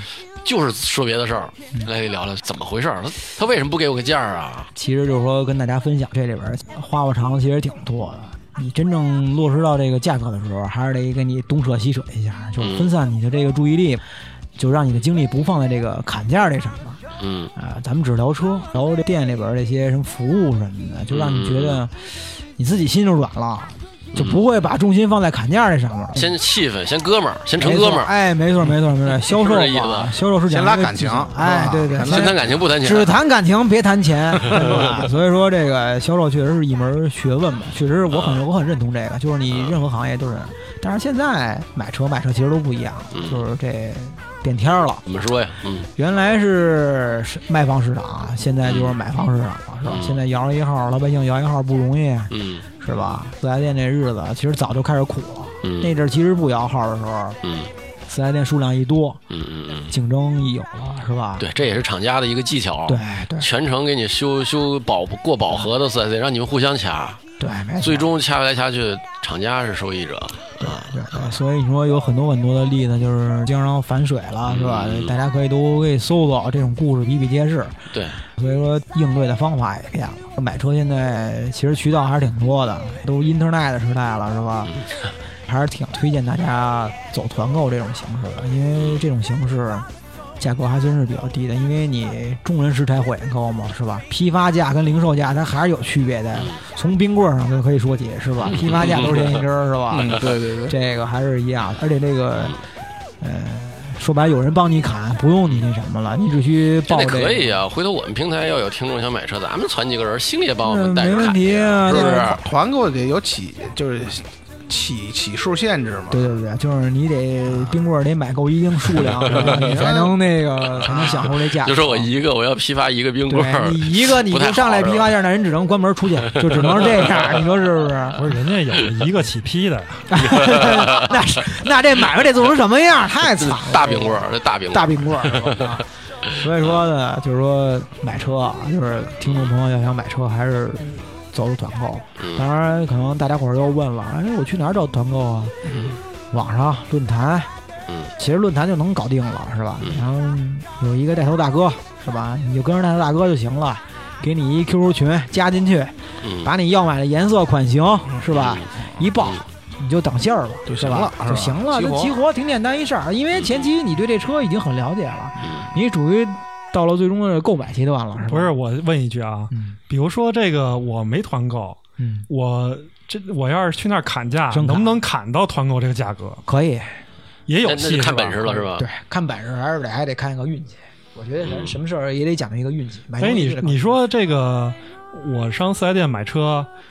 就是说别的事儿，嗯来聊聊怎么回事儿，他他为什么不给我个价儿啊？其实就是说跟大家分享，这里边花花肠子其实挺多的。你真正落实到这个价格的时候，还是得给你东扯西扯一下，就是分散你的这个注意力，就让你的精力不放在这个砍价这上面嗯啊、咱们只聊车，聊这店里边这些什么服务什么的，就让你觉得你自己心就软了，就不会把重心放在砍价这上面。先气氛，先哥们儿，先成嗯没哥错们儿，哎，没错，没错，没错，销售 是这意思嘛，销售是讲先拉究感技巧情哎是，吧对对，先先谈感情不谈只钱。谈感情，别谈钱， 对吧所以说这个销售确实是一门学问吧，确实是我嗯很我很认同这个，就是你任何行业都是，但是现在买车卖车其实都不一样，嗯就是这变天儿了。怎么说呀？嗯原来是是卖方市场，啊现嗯在就是买方市场了，是吧嗯？现在摇一号，老百姓摇一号不容易，嗯是吧？四 S 店这日子其实早就开始苦了，那嗯阵儿其实不摇号的时候，嗯四 S 店数量一多，嗯嗯嗯。竞争一有了，是吧？对，这也是厂家的一个技巧。对对全程给你修修饱过饱和的四 S 店，让你们互相掐，对，没错最终掐来掐去，厂家是受益者。啊，对对，所以你说有很多很多的例子，就是经常反水了，是吧嗯？大家可以都可以搜搜，这种故事比比皆是。对，所以说应对的方法也变了。买车现在其实渠道还是挺多的，都 internet 时代了，是吧？嗯还是挺推荐大家走团购这种形式的，因为这种形式。价格还真是比较低的，呃因为你众人拾柴火焰高嘛，是吧？批发价跟零售价它还是有区别的，从冰棍儿上就可以说起，是嗯吧？批发价都是钱一根儿，是吧？嗯，对对对，这个还是一样，而且这个，呃，说白了，有人帮你砍，不用你那什么了，你只需这报得这个。可以啊！回头我们平台要有听众想买车，咱们攒几个人，星爷帮我们嗯带没着问看，题啊，是不对是？团购得有起，就是起起数限制嘛。对对对，就是你啊得冰棍儿得买够一定数 量，是吧你才能那个才能享受这价格。就说我一个，我要批发一个冰棍对儿，你一个你不就太好上来是吧批发价，那人只能关门出去，就只能这 样，你说是不是？不是，人家有一个起 批的，那是那这买卖得做成什么样？太惨了，大冰棍儿，这大冰棍大儿，冰棍儿。啊 所以说呢，就是说买车啊，就是听众朋友要想买车，还是走入团购。嗯当然，可能大家伙儿又问了，哎，我去哪儿找团购啊？网上论坛，嗯其实论坛就能搞定了，是吧嗯？然后有一个带头大哥，是吧？你就跟着带头大哥就行了，给你一 QQ 群加进去，嗯，把你要买的颜色、款型，是吧？一报嗯。你就等信儿吧，就是行吧了是吧就行了，激就活激活挺简单一事儿，因为前期你对这车已经很了解了，嗯你属于到了最终的购买阶段了，是吧？不是，我问一句啊，嗯比如说这个我没团购，嗯，我这我要是去那儿砍价，真砍能不能砍到团购这个价格？可以，也有啊那那就戏是看吧本事了是？吧？对，看本事还是得还得看一个运气。我觉得嗯咱什么事儿也得讲究一个运气。买所以东西哎你这个你说这个，我上四 S 店买车，